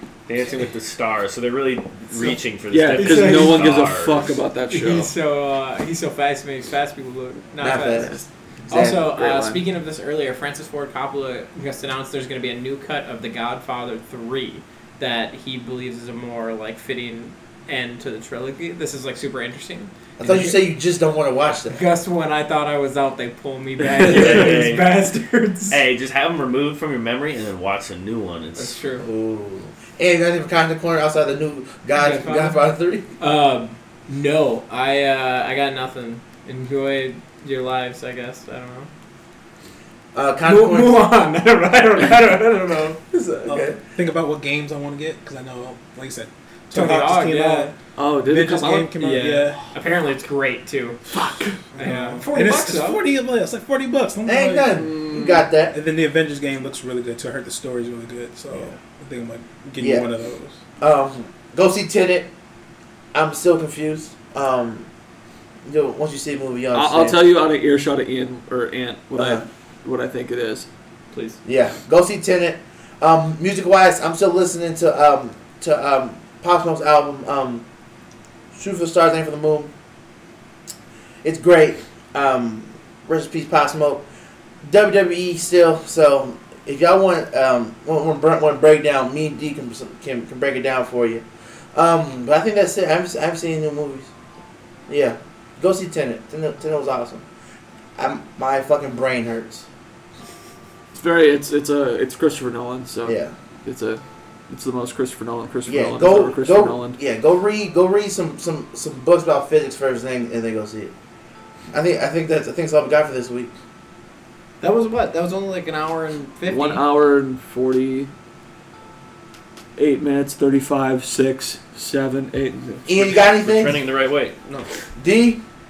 Dancing with the Stars. So they're really reaching for this. Yeah, Dancing because with no the one gives a Stars. fuck about that show. He's so uh, he's so fast. Makes fast people look not, Not fast. fast. Also, Great uh, line. speaking of this earlier, Francis Ford Coppola just announced there's going to be a new cut of The Godfather 3 that he believes is a more like fitting end to the trilogy. This is like super interesting. I thought you said you just don't want to watch that. Just when I thought I was out, they pull me back. Yeah, yeah, These yeah. bastards. Hey, just have them removed from your memory and then watch a new one. It's That's true. Ooh. And that's from Content Corner outside the new God, Godfather? Godfather 3. Um, no, I uh, I got nothing. Enjoy your lives, I guess. I don't know. Uh, Content Move, Corner. move on. I don't, know. I don't, I don't, I don't know. It's, uh, I'll okay. think about what games I want to get because I know, like you said, Tony Tony Hawk just Hawk, came yeah. out. Oh, did it Avengers come game out? came out. Yeah, Apparently, it's great too. Fuck. Yeah. Forty and bucks it's though. forty. of it, It's like forty bucks. I'm Ain't like- nothing. You got that. And then the Avengers game looks really good too. I heard the story's really good, so Yeah. I think I'm gonna get Yeah. you one of those. Um, go see Tenet. I'm still confused. Um, yo, once you see the movie, you I'll, I'll tell you out of earshot of Ian or Ant what Uh-huh. I what I think it is. Please. Yeah, go see Tenet. Um, music wise, I'm still listening to um to um Pop Smoke's album um Shoot for the Stars, Aim for the Moon. It's great. Um, rest in peace, Pop Smoke. WWE E still. So if y'all want um want want, break- want to break down, me and D can, can can break it down for you. Um, but I think that's it. I haven't, I haven't seen any new movies. Yeah, go see Tenet. Tenet, Tenet was awesome. I'm, my fucking brain hurts. It's very it's it's a it's Christopher Nolan, so Yeah. it's a it's the most Christopher Nolan Christopher Yeah, Nolan go, ever Christopher go, Nolan. yeah, go read, go read some, some, some books about physics first thing, and then go see it. I think, I think that's, I think that's all we got for this week. That was what? That was only like an hour and fifty. One hour and forty eight minutes, thirty five, six, seven, eight. Ian, you got We're anything? trending the right way. D,